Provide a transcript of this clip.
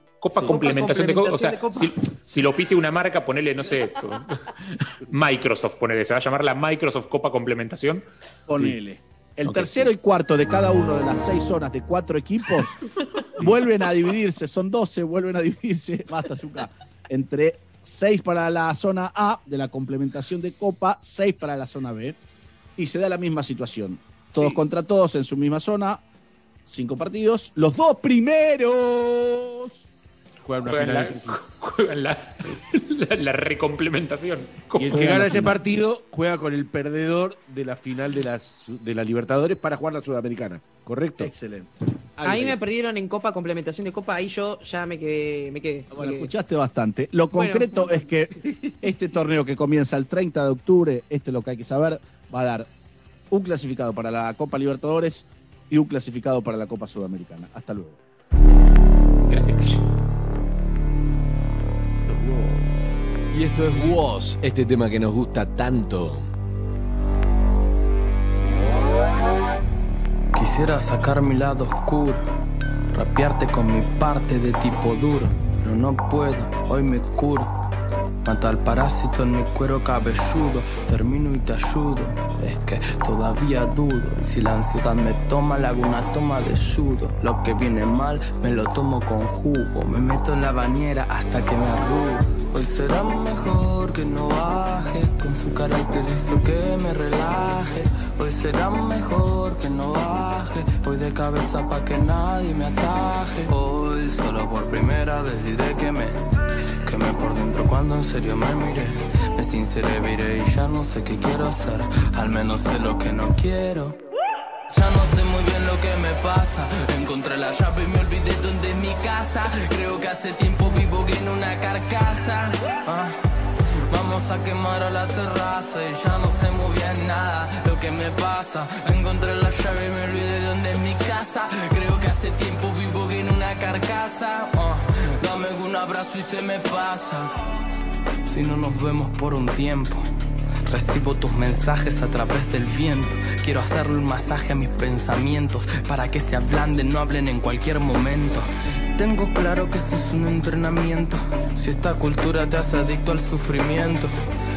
Copa Sí. complementación de Copa. O sea, si, si lo pise una marca, ponele, no sé, Microsoft, ponele, se va a llamar la Microsoft Copa Complementación. Ponele. El tercero y cuarto de cada uno de las seis zonas de cuatro equipos vuelven a dividirse, son 12, vuelven a dividirse, basta, Zucca, entre seis para la zona A de la complementación de Copa, seis para la zona B, y se da la misma situación. Todos contra todos en su misma zona, cinco partidos, los dos primeros Juegan una Juegan final la, entre sí. juegan la, la- la recomplementación. Y el que gana ese partido juega con el perdedor de la final de la, su- de la Libertadores para jugar la Sudamericana. ¿Correcto? Excelente. Ahí me perdieron en Copa, complementación de Copa, ahí yo ya me quedé. Me quedé, Bueno, me quedé. escuchaste bastante. Lo Bueno, concreto es que este torneo que comienza el 30 de octubre, este es lo que hay que saber, va a dar un clasificado para la Copa Libertadores y un clasificado para la Copa Sudamericana. Hasta luego. Gracias, Calle. Y esto es WOS, este tema que nos gusta tanto. Quisiera sacar mi lado oscuro, rapearte con mi parte de tipo duro, pero no puedo, hoy me curo. Mata al parásito en mi cuero cabelludo, termino y te ayudo. Es que todavía dudo, y si la ansiedad me toma, le hago una toma de sudo. Lo que viene mal, me lo tomo con jugo, me meto en la bañera hasta que me arrugo. Hoy será mejor que no baje, con su carácter hizo que me relaje. Hoy será mejor que no baje, voy de cabeza pa' que nadie me ataje. Hoy solo por primera vez diré que me quemé por dentro cuando en serio me miré. Me sinceré, viré y ya no sé qué quiero hacer, al menos sé lo que no quiero. Ya no sé muy bien lo que me pasa. Encontré la llave y me olvidé dónde es mi casa. Creo que hace tiempo vivo en una carcasa. Ah, Vamos a quemar a la terraza y ya no sé muy bien nada lo que me pasa. Encontré la llave y me olvidé de dónde es mi casa. Creo que hace tiempo vivo en una carcasa. Ah, dame un abrazo y se me pasa. Si no nos vemos por un tiempo. Recibo tus mensajes a través del viento. Quiero hacerle un masaje a mis pensamientos para que se ablanden, no hablen en cualquier momento. Tengo claro que ese es un entrenamiento. Si esta cultura te hace adicto al sufrimiento.